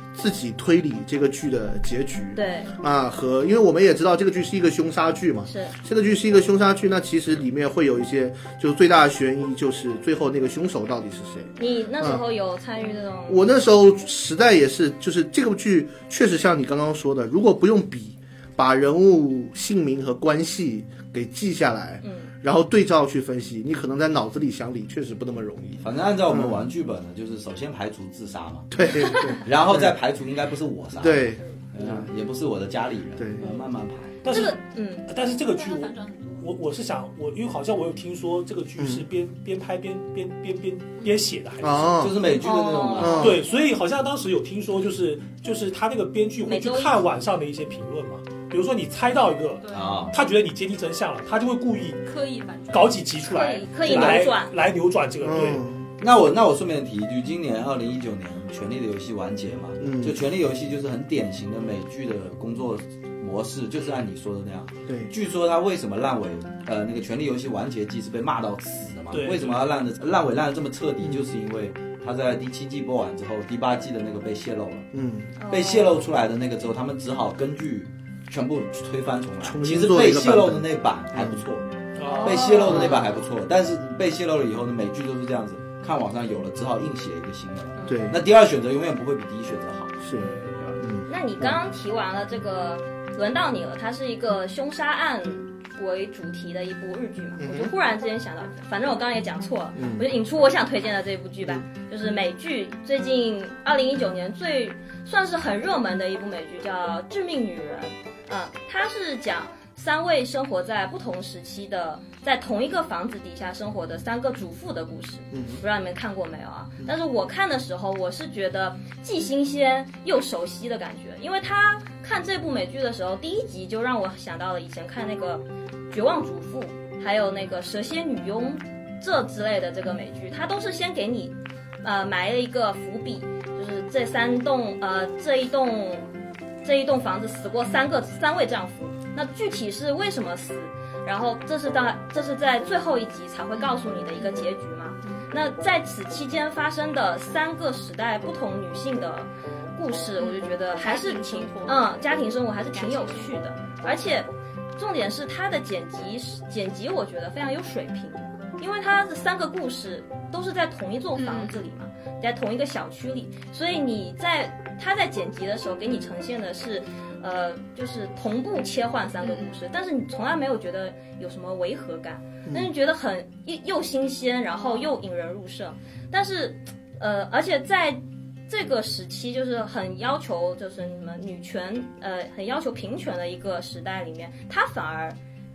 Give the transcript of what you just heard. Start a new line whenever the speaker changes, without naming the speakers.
自己推理这个剧的结局。
对，
啊，和因为我们也知道这个剧是一个凶杀剧嘛，
是
这个剧是一个凶杀剧，那其实里面会有一些，就是最大的悬疑就是最后那个凶手到底是谁。
你那时
嗯
候有参与这种？
我那时候实在也是，就是这部剧确实像你刚刚说的，如果不用笔，把人物姓名和关系给记下来，
嗯，
然后对照去分析，你可能在脑子里想理确实不那么容易。嗯
反正按照我们玩剧本呢，就是首先排除自杀嘛，
对对
然后再排除应该不是我杀，，
对
嗯，也不是我的家里人，
对
呃慢慢排。
但
这
是
个嗯，
但是这个剧
他
我
反转很多，
我我是想我因为好像我有听说这个剧是边边拍边边边边边写的，还是什么？
啊
就，是美剧的那种嘛。
哦
嗯，
对，所以好像当时有听说，就是就是他那个编剧会去看网上的一些评论嘛，比如说你猜到一个，
对，
啊，
他觉得你接近真相了，他就会故意
刻意反转，
搞几集出来，
刻意刻意
来
扭转
来扭转这个，对，
嗯
那我那我顺便提一句，今年二零一九年《权力的游戏》完结嘛，
嗯
就《权力游戏》就是很典型的美剧的工作模式，就是按你说的那样。
对，
据说他为什么烂尾？呃，那个《权力游戏》完结季是被骂到死的嘛？
对
为什么要烂的烂尾烂的这么彻底？就是因为他在第七季播完之后，第八季的那个被泄露了，
嗯，
被泄露出来的那个之后，他们只好根据全部推翻重
重
来。
新
其实
做一
被
个
泄
版
露的
本
那版还不错，
啊，
被泄露的那版还不错，但是被泄露了以后呢，美剧就是这样子，看网上有了只好硬写一个新的。
对，
那第二选择永远不会比第一选择好。
是，
嗯
那你刚刚提完了这个，轮到你了，它是一个凶杀案。为主题的一部日剧嘛，我就忽然之间想到，反正我刚刚也讲错了，我就引出我想推荐的这部剧吧，就是美剧最近二零一九年最算是很热门的一部美剧，叫《致命女人》。嗯，它是讲三位生活在不同时期的，在同一个房子底下生活的三个主妇的故事。
嗯
不知道你们看过没有啊？但是我看的时候，我是觉得既新鲜又熟悉的感觉，因为他看这部美剧的时候，第一集就让我想到了以前看那个《绝望主妇》，还有那个《蛇蝎女佣》这之类的这个美剧，它都是先给你呃埋了一个伏笔，就是这三栋呃这一栋这一栋房子死过三个三位丈夫，那具体是为什么死？然后这是当这是在最后一集才会告诉你的一个结局嘛？那在此期间发生的三个时代不同女性的故事，我就觉得还是挺
家庭生活
嗯家庭生活还是挺有趣的，而且重点是它的剪辑是剪辑，我觉得非常有水平，因为它的三个故事都是在同一座房子里嘛，在同一个小区里，所以你在他在剪辑的时候给你呈现的是，呃，就是同步切换三个故事，但是你从来没有觉得有什么违和感，但是觉得很又又新鲜，然后又引人入胜，但是，呃，而且在。这个时期就是很要求，就是你们女权，呃，很要求平权的一个时代里面，他反而，